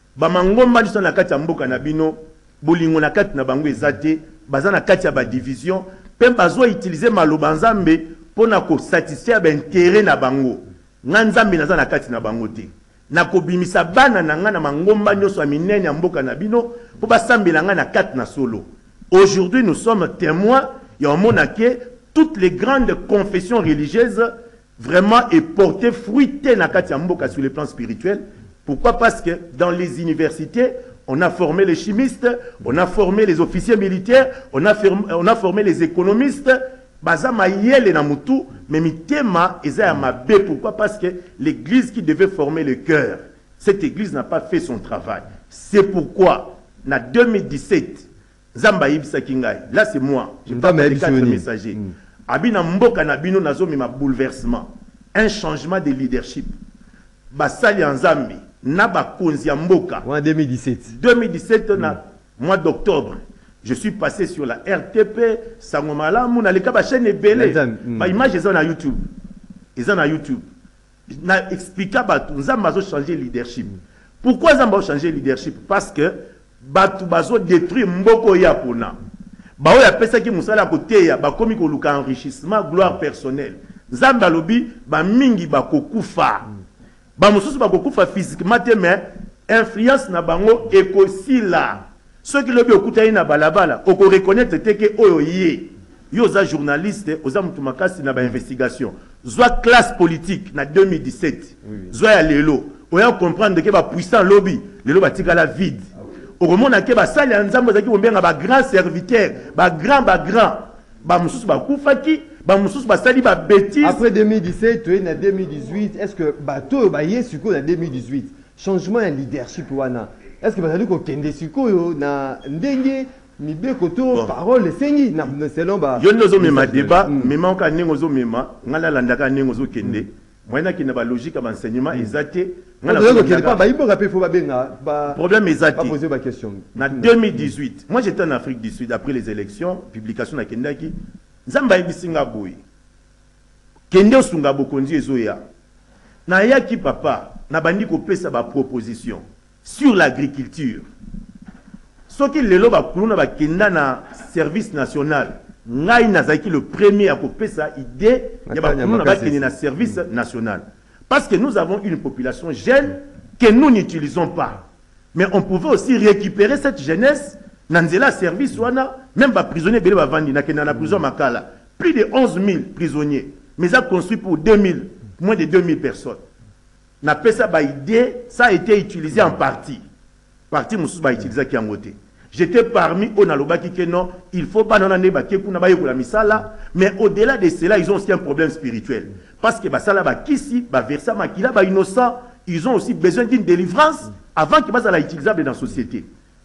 bamangomba nyonso na kati ya mboka na bino bolingo na kati na bango eza te baza na kati ya badivision mpe bazoutilize maloba nzambe mpo na kosatisfaire baintere na bango. Nga nzambe naza na kati na bango te. Nakobimisa bana na ngai na mangomba nyonso ya minene ya mboka na bino mpo basambela ngai na kati na solo. Aujourd'hui nous sommes témoins ya omona ke toutes les grandes confessions religieuses vraiment est porté fruit te na kati ya mboka sur le plan spirituel. Pourquoi parce que dans les universités on a formé les chimistes on a formé les officiers militaires on a, formé, on a formé les économistes. Baza mayele na mutu mais mitema pourquoi parce que l'église qui devait former le cœur cette église n'a pas fait son travail. C'est pourquoi na 2017 nzambe ayebisaki ngai. Là c'est moi. Je de quatre messagers. mm. Abi na mboka na bino nazomema bouleversement. Un changement de leadership. Basali ya nzambe na bakonzi ya mboka. 2017 2017 mm. na mois d'octobre je suis passé sur la rtp sango malamu naleka bachaîne ebele. Baimage eza na youtube. Eza na youtube. Na explika bato nzambe azochange leadership. Pourquoi nzambe azochange leadership? Parce que bato bazodétruire mboka oyo ya mpona baoyo apesaki mosala ya koteya bakomi koluka enrichissement gloire personnelle. Nzambe alobi bamingi bakokufa bamosusu bakokufa physiquement te mais influence na bango ekosila. Soki lobi okutani na balabala okoreconnaitre te ke oyo ye. Yo oza journaliste oza makasi na bainvestigation zwa classe politique na 2017 oui, zwa ya lelo. Oya comprendre ke bapuissant lobi. Lelo batikala vide okomona ke basali ya nzambe ozalaki kobenga bagrand serviteur bagrand bagrand bamosusu bakufaki bamosusu basali babétise après 2017 toye na 2018 est ce que bato oyo baye sikoyo na 2018 changement ya leadership wana. Est ce que bazali kokende sikoyo na ndenge mibeko to Bon. parole esengi selon ba yo nde ozomema débat Mm. mema oka ndenge ozomema ngai nalandaka ndenge ozokende. moi nakende balogique ya baenseignement eza te ngai Bazali kokende pa nalandaka- bayiboka mpe fo babenga ba- problème baposer baquestion na 2018 moi j'étais en afrique du sud après les élections publication nakendaki nzambe ayebisi nga boye. Kende osunga bokonzi ezoya. Nayaki papa nabandi kopesa baproposition sur l'agriculture. Soki lelo bakuluna bakenda na service national ngai nazalaki le premier ya kopesa idée ya bakende na service national. Parce que nous avons une population jeune que nous n'utilisons pas. Mais on pouvait aussi récupérer cette jeunesse na nzela service wana même baprisonnier ebele bavandi nakenda na prison makala. Plus de 11 000 prisonniers. Mais eza construit pour 2000 moins de 2000 personnes. Napesa baidée ça a été utilisé en partie. Parti mosusu bautilisaki yango te j'étais parmi oyo nalobaki ke non il faut bake kuna bayekola misala. Mais au-delà de cela ils ont aussi un problème spirituel. Parce que basala bakisi baversa makila bainnocent ils ont aussi besoin d'une délivrance avant que bazala utilisable dans la société.